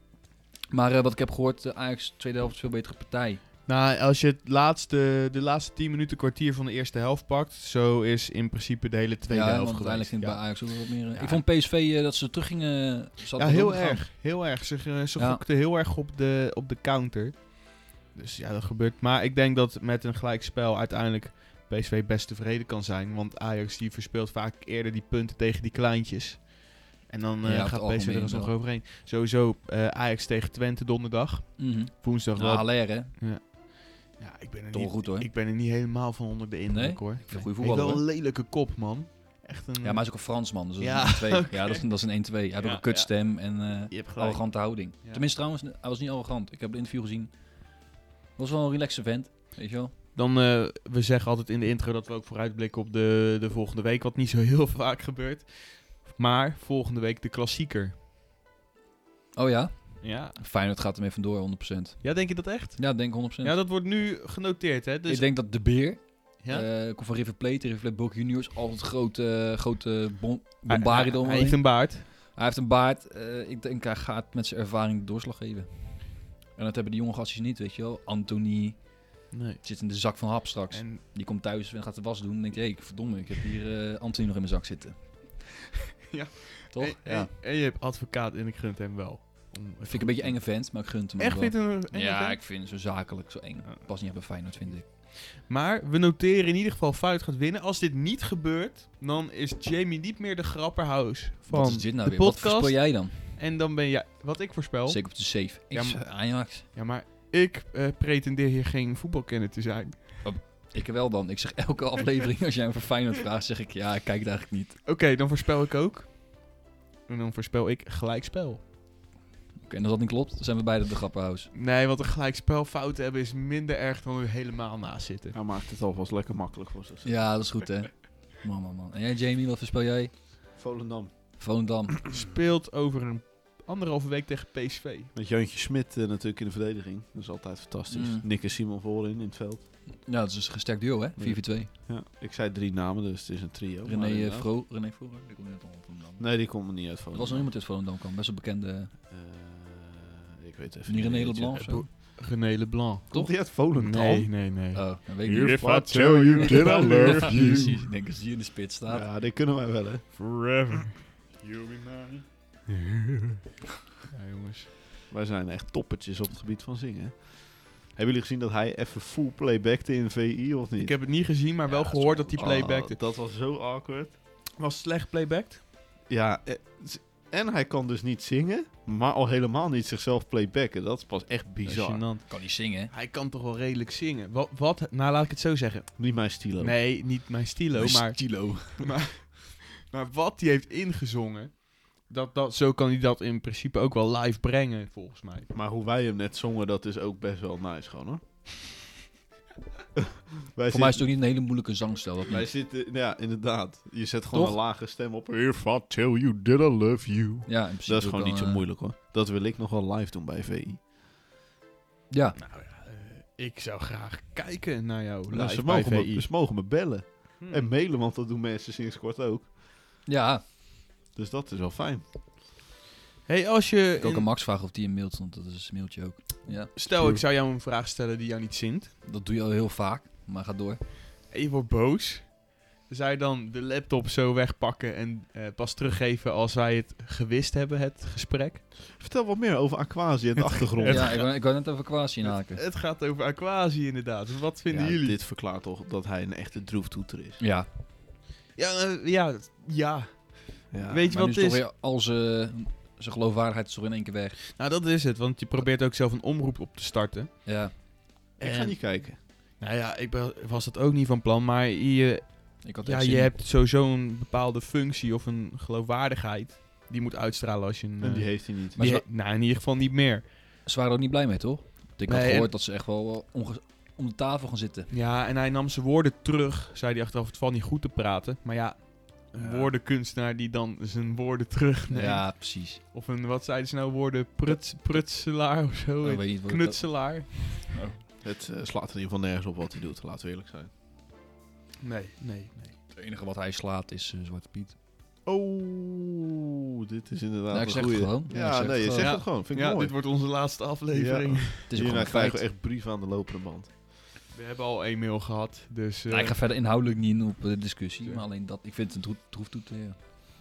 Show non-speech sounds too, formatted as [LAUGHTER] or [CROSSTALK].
Maar eh, wat ik heb gehoord, eh, Ajax tweede helft veel betere partij. Nou, als je het laatste, de laatste 10 minuten kwartier van de eerste helft pakt, zo is in principe de hele tweede ja, helft want geweest. uiteindelijk ging het Ja. bij Ajax ook wel wat meer. eh, Ja. Ik vond PSV eh, dat ze teruggingen. eh, ze Ja, hadden heel wel gaan. erg. Heel erg. Ze, eh, ze Ja. gokten heel erg op de, op de counter. Dus ja, dat gebeurt. Maar ik denk dat met een gelijkspel uiteindelijk PSV best tevreden kan zijn. Want Ajax die verspeelt vaak eerder die punten tegen die kleintjes. En dan eh, Ja, op het gaat PSV algemeen er alsnog wel. overheen. Sowieso eh, Ajax tegen Twente donderdag. Mhm. Woensdag Nou, wel. Haller, hè? Ja, ik ben, er Toch niet, goed, hoor. ik ben er niet helemaal van onder de indruk Nee? hoor. Ik vind een goede wel voetballer, een lelijke kop man. Echt een... Ja, maar hij is ook een Fransman. Dus dat is Mhm. Ja, een 1-2. [LAUGHS] oké. Ja, dat is, een- dat is een 1-2. Hij had Ja, ook een kutstem en eh, Je hebt gelijk. arrogante houding. Ja. Tenminste, trouwens, hij was niet arrogant. Ik heb het interview gezien. Was wel een relaxe vent, weet je wel. Dan, eh, we zeggen altijd in de intro dat we ook vooruitblikken op de, de volgende week, wat niet zo heel [LAUGHS] vaak gebeurt. Maar volgende week de klassieker. Oh ja? Ja, Feyenoord gaat ermee vandoor, 100%. ja denk je dat echt? Ja, ik denk 100%. Ja, dat wordt nu genoteerd, hè? Dus, Ik denk dat De Beer, ja? eh, komt van River Plate, River Plate Boca Juniors, altijd grote, grote bon hij, bombarie hij eromheen. heeft een baard. Hij heeft een baard. eh, ik denk, hij gaat met zijn ervaring de doorslag geven. En dat hebben die jonge gastjes niet, weet je wel. Anthony Nee. zit in de zak van Hap straks. En Die komt thuis en gaat de was doen. En denkt, hé, hey, verdomme, ik heb hier eh, Anthony nog in mijn zak zitten. [LAUGHS] Ja. Toch? En, ja. en, en je hebt advocaat en ik gunt hem wel. Om- Vind ik een beetje enge vent, maar ik gunt hem Echt ook vind wel. je het een enge Ja, vent? ik vind hem zo zakelijk, zo eng. Ja. Pas niet bij Feyenoord, vind ik. Maar we noteren in ieder geval Feyenoord gaat winnen. Als dit niet gebeurt, dan is Jamie niet meer de grapperhuis van Wat is dit nou de weer? Wat podcast. voorspel jij dan? En dan ben jij... Wat ik voorspel... Zeker op de safe. Ik Oh. Ja, maar- zeg Ajax. Ja, maar ik eh, pretendeer hier geen voetbalkenner te zijn. Ik wel dan. Ik zeg elke aflevering als jij me voor Feyenoord vraagt, zeg ik ja, ik kijk het eigenlijk niet. Oké, dan voorspel ik ook. En dan voorspel ik gelijkspel. Oké, en als dat niet klopt, dan zijn we beide op de grappenhuis. Nee, want een gelijkspel fout hebben is minder erg dan er helemaal naast zitten. Hij maakt het alvast lekker makkelijk voor zichzelf. Ja, dat is goed hè. Man, man, man. En jij Jamie, wat voorspel jij? Volendam. Volendam. Speelt over een, anderhalve week tegen PSV. Met Jantje Smit eh, natuurlijk in de verdediging. Dat is altijd fantastisch. Mm. Nick en Simon voorin in het veld. [CLEARS THROAT] Ja, dat is een gesterkt duo, hè? 4-4-2. Ja. Ik zei drie namen, dus het is een trio. maar René eh, inderdaad. Fro... René Vroeger? Die komt net al van Dam. Nee, die komt er niet uit van. Er was nog iemand uit Volendam kwam. Best wel bekende... Eh, ik weet even Niet René wie het Leblanc is. of zo? René Leblanc. Komt die uit Volendam? Nee, nee, nee. Oh, dat weet ik niet. If I tell you [LAUGHS] that I love you Precies, ik denk als die in de spits staat. Ja, die kunnen wij wel, hè. forever. You'll be mine. Eh. [LAUGHS] ja, jongens. Wij zijn echt toppertjes op het gebied van zingen. hè. Hebben jullie gezien dat hij even full playbackte in VI, of niet? Ik heb het niet gezien, maar wel Ja, dat is gehoord wel- dat hij Oh, playbackte. dat was zo awkward. Was slecht playbacked? Ja, eh, z- en hij kan dus niet zingen, maar al helemaal niet zichzelf playbacken. Dat is pas echt bizar. Gênant. Kan niet zingen, hè? Hij kan toch wel redelijk zingen. Wat, wat? Nou, laat ik het zo zeggen. Niet mijn stilo. Nee, niet mijn stilo, maar, Stilo. [LAUGHS] maar wat hij heeft ingezongen. Dat, dat, zo kan hij dat in principe ook wel live brengen, volgens mij. Maar hoe wij hem net zongen, dat is ook best wel nice gewoon, hoor. [LAUGHS] wij Voor mij is het ook niet een hele moeilijke zangstijl. Dat Wij niet. zitten, ja, inderdaad. Je zet gewoon Toch? een lage stem op. If I tell you that I love you. Ja, in principe Dat is gewoon dan, niet zo eh, moeilijk hoor. Dat wil ik nog wel live doen bij VI. Ja, Nou ja, eh, ik zou graag kijken naar jou Nou, live ze, bij mogen VI. me, ze mogen me bellen. Hmm. En mailen, want dat doen mensen sinds kort ook. ja. Dus dat is wel fijn. hey, als je... Ik ook in- aan Max vragen of die een mailt, want dat is een mailtje ook. Ja, Stel, ik zou jou een vraag stellen die jou niet zint. dat doe je al heel vaak, maar ga door. En je wordt boos. Zou je dan de laptop zo wegpakken en eh, pas teruggeven als wij het gewist hebben, het gesprek? Vertel wat meer over Aquasi en [LAUGHS] de achtergrond. Ja, ik wou, ik wou net even Kwasi inhaken. Het, het gaat over Aquasi inderdaad. Dus Wat vinden Ja, jullie? Dit verklaart toch dat hij een echte droeftoeter is. Ja, Ja, eh, ja, ja. Ja. Weet je maar wat het nu is toch is? weer al zijn zijn geloofwaardigheid is toch in één keer weg. Nou, dat is het. Want je probeert ook zelf een omroep op te starten. Ja, Ik ga eh, En- niet kijken. Nou ja, ik ben- was dat ook niet van plan. Maar je, ik had ja, echt zin je in. hebt sowieso een bepaalde functie of een geloofwaardigheid. Die moet uitstralen als je een... En eh, die heeft hij niet. Maar die ze- he- nou, in ieder geval niet meer. Ze waren er ook niet blij mee, toch? Want Ik had Nee, en- gehoord dat ze echt wel eh, onge- om de tafel gaan zitten. Ja, en hij nam zijn woorden terug, zei hij achteraf. Het valt niet goed te praten. Maar ja, een Ja. woordenkunstenaar die dan zijn woorden terugneemt. Ja, precies. Of een, wat zeiden ze nou, woorden pruts, prutselaar of zo. ik weet niet wat ik- Knutselaar. Het eh, slaat er in ieder geval nergens op wat hij doet, laten we eerlijk zijn. Nee, nee, nee. Het enige wat hij slaat is eh, Zwarte Piet. Oh, dit is inderdaad Nou, ik een zeg het goeie. gewoon. Ja, ik Ja, zeg nee, het je gewoon. zegt het Ja. gewoon. Vind ik Ja, mooi. dit wordt onze laatste aflevering. Het is ook gewoon Hierna een krijgen we feit. echt brieven aan de lopende band. We hebben al één mail gehad, dus... eh, Nou, ik ga verder inhoudelijk niet in op eh, de discussie, Ja. maar alleen dat, ik vind het een droeftoeter, ja.